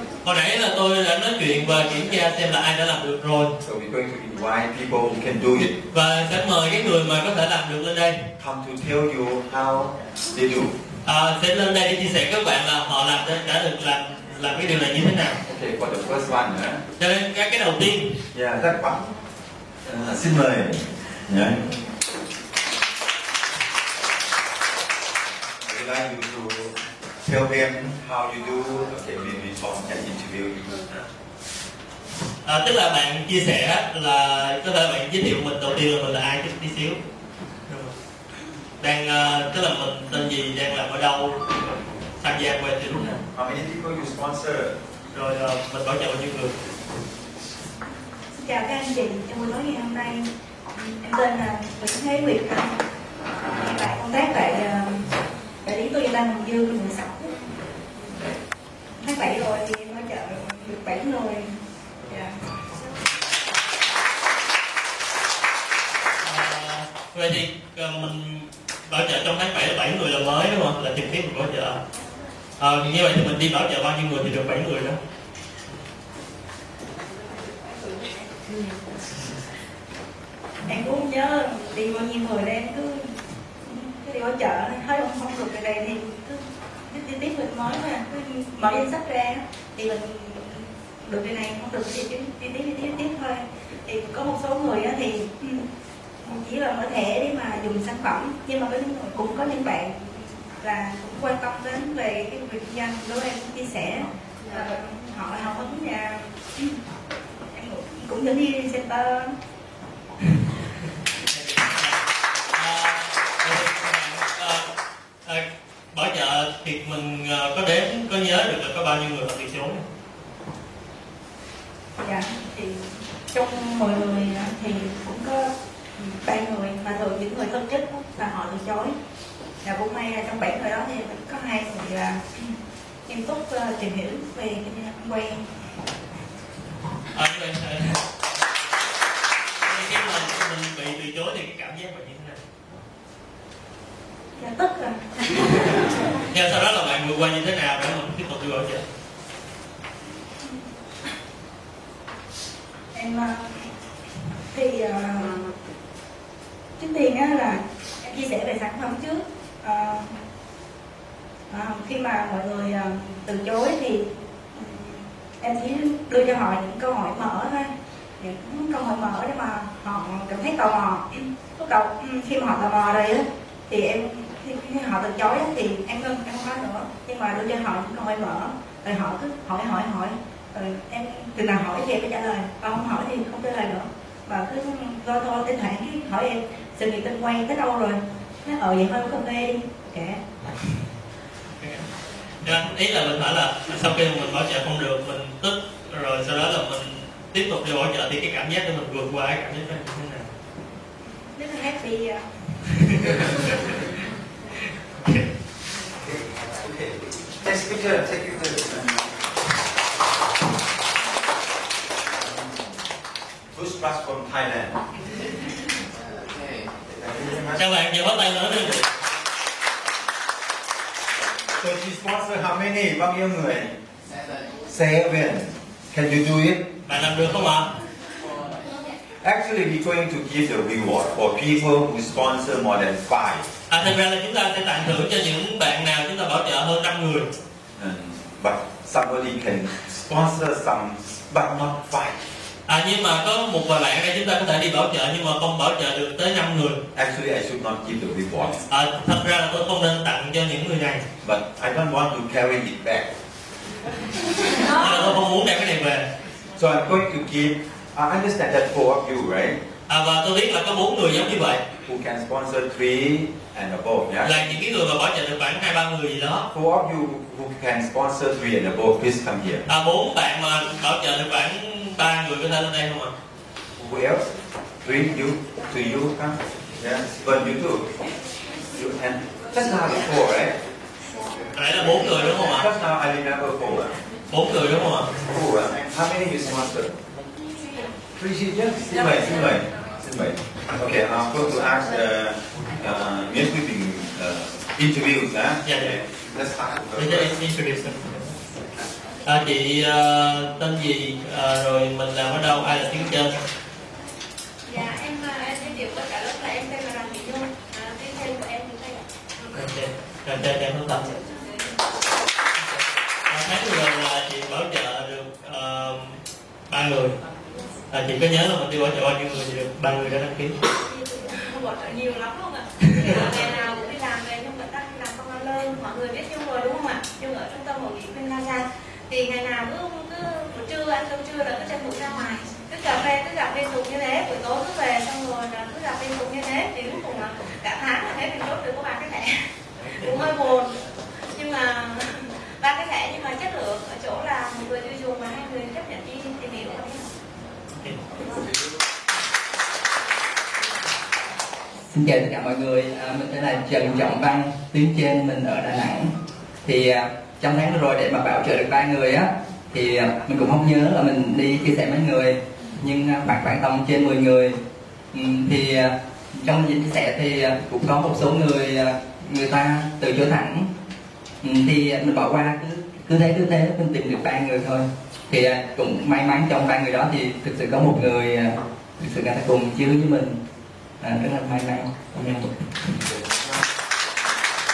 hồi nãy là tôi đã nói chuyện và kiểm tra xem là ai đã làm được rồi So we're going to invite people who can do it. và sẽ mời cái người mà có thể làm được lên đây Come to tell you how they do. à, sẽ lên đây để chia sẻ các bạn là họ làm đã, đã được làm làm cái điều này như thế nào Okay, for the first one, uh, huh? cho nên cái cái đầu tiên yeah, that one. Uh, xin mời. Yeah. I would like you to tell them how you do. Okay, we we talk and interview you. à, tức là bạn chia sẻ là có thể bạn giới thiệu mình đầu tiên là mình là ai chút tí xíu đang ờ, tức là mình tên gì đang làm ở đâu tham gia qua từ lúc nào How many people you sponsor? rồi ờ, mình bảo trợ bao nhiêu người Xin chào các anh chị, em buổi tối ngày hôm nay em tên là Nguyễn Thế Nguyệt Anh hiện tại công tác tại ờ, đại lý Toyota Bình Dương quận 16 tháng 7 rồi thì em hỗ trợ được 7 người Dạ. À, vậy thì ờ, mình bảo trợ trong tháng 7 là 7 người là mới đúng không là trực tiếp mình bảo trợ Ờ, như vậy thì mình đi bảo trợ bao nhiêu người thì được 7 người đó em cũng không nhớ đi bao nhiêu người đây em cứ cứ đi ở chợ thấy ông không được cái này thì cứ cứ đi tiếp mình mới mà cứ mở danh sách ra thì mình được cái này không được thì cứ đi tiếp đi tiếp đi tiếp thôi thì có một số người á thì ừ, chỉ là mở thẻ để mà dùng sản phẩm nhưng mà có những người cũng có những bạn là cũng quan tâm đến về cái việc kinh doanh đối với em cũng chia sẻ và họ hào hứng và ừ, em cũng- cũng dẫn đi center À, à, à, bảo trợ thì mình à, có đếm có nhớ được là có bao nhiêu người họ từ chối Dạ, thì trong 10 người thì cũng có ba người mà thường những người thân chức là họ từ chối là cũng may là trong bảy người đó thì có hai người là nghiêm túc ờ, tìm hiểu về kinh doanh quen à, như vậy, à, khi mà mình bị từ chối thì cái cảm giác mình như thế nào Dạ, tức là nhưng sau đó là bạn vượt qua như thế nào để mình tiếp tục đi bảo trợ em ờ, thì ờ, trước tiên á là em chia sẻ về sản phẩm trước Ờ, ờ, khi mà mọi người ờ, từ chối thì ừ, em chỉ đưa cho họ những câu hỏi mở thôi những câu hỏi mở để mà họ cảm thấy tò mò lúc đầu ừ, khi mà họ tò mò rồi á thì em khi khi họ từ chối á, thì em ngưng em không nói nữa nhưng mà đưa cho họ những câu hỏi mở rồi họ cứ hỏi hỏi hỏi rồi Ờ, em từ nào hỏi thì em mới trả lời còn không hỏi thì không trả lời nữa và cứ lo thôi thỉnh thoảng cái hỏi em sự nghiệp tên quay tới đâu rồi nó ờ vậy thôi uống cà phê đi kệ Dạ, ý là mình hỏi là sau khi mà mình bảo trợ không được mình tức rồi sau đó là mình tiếp tục đi bảo trợ thì cái cảm giác để mình vượt qua cái cảm giác đó như thế nào nếu mà happy à. Okay. Next picture, take Hmm. you to Bush Bus from Thailand. Okay. Thank you very much. các bạn giờ bắt tay nữa đi So she sponsor how many? Bao nhiêu người? Seven, Seven. Can you do it? bạn làm được không ạ four, Actually, we're going to give the reward for people who sponsor more than five. À, thật ra là chúng ta sẽ tặng thưởng cho những bạn nào chúng ta bảo trợ hơn 5 người And, but somebody can sponsor some, but not five. à, nhưng mà có một vài bạn đây chúng ta có thể đi bảo trợ nhưng mà không bảo trợ được tới 5 người Actually, I should not give the reward, à, thật ra là tôi không nên tặng cho những người này but I don't want to carry it back. Nên là tôi không muốn đem cái này về So I'm going to give. I understand that four of you, right, à, và tôi biết là có bốn người giống như vậy who can sponsor three and above, yeah. là những cái người mà bảo trợ được khoảng hai ba người gì đó Four of you who can sponsor three and above, please come here. à, bốn bạn mà bảo trợ được khoảng ba người có thể lên đây không ạ Who else? Three you, two you, come. Yeah, but you too. You and just now the four, right? Hồi nãy là bốn người đúng không ạ Just now I remember four. bốn người đúng không ạ Four. How many you sponsor? Three. Three. Yeah. Xin mời, xin mời, xin mời. Okay, I'm going to ask the uh, meeting uh, interviews, huh? Dạ, dạ. Let's start. Để cho em introduce mình. À, chị ờ, tên gì Ờ, rồi mình làm ở đâu ai là tiếng trên Dạ, em à, em giới thiệu với cả lớp là em tên là Đàm Thị Nhung, à, tiếng Anh của em thì thầy ạ. Rồi chị- dạ. rồi chị- chị không tập. À, tháng vừa rồi là chị bảo trợ được ờ, ba người à, chị có nhớ là mình đi bảo trợ bao nhiêu người thì được ba người đã đăng ký Không bỏ trợ nhiều lắm không ạ? Ngày nào cũng đi làm về nhưng mà tắt đi làm công an lơn, mọi người biết Nhung rồi đúng không ạ? Nhung ở trung tâm hội nghị Queen Plaza thì ngày nào cứ cứ buổi trưa ăn cơm trưa là cứ tranh thủ ra ngoài cứ cà phê cứ gặp liên tục như thế buổi tối cứ về xong rồi là cứ gặp liên tục như thế thì cuối cùng là cả tháng là thấy mình chốt được có ba cái thẻ cũng hơi buồn nhưng mà ba cái thẻ nhưng mà chất lượng ở chỗ là một người tiêu dùng và hai người chấp nhận đi tìm hiểu và đi học Xin chào tất cả mọi người, à, mình tên là Trần Trọng Văn, tuyến trên mình ở Đà Nẵng. Thì à, trong tháng vừa rồi để mà bảo trợ được ba người á, thì à, mình cũng không nhớ là mình đi chia sẻ mấy người, nhưng à, khoảng khoảng tầm trên 10 người. Ừm, Thì à, trong những chia sẻ thì à, cũng có một số người à, người ta từ chối thẳng, Ừm, thì à, mình bỏ qua cứ cứ thế cứ thế mình tìm được ba người thôi. Thì à, cũng may mắn trong ba người đó thì thực sự có một người à, thực sự người ta cùng chia với mình à, rất là may mắn Cảm ơn.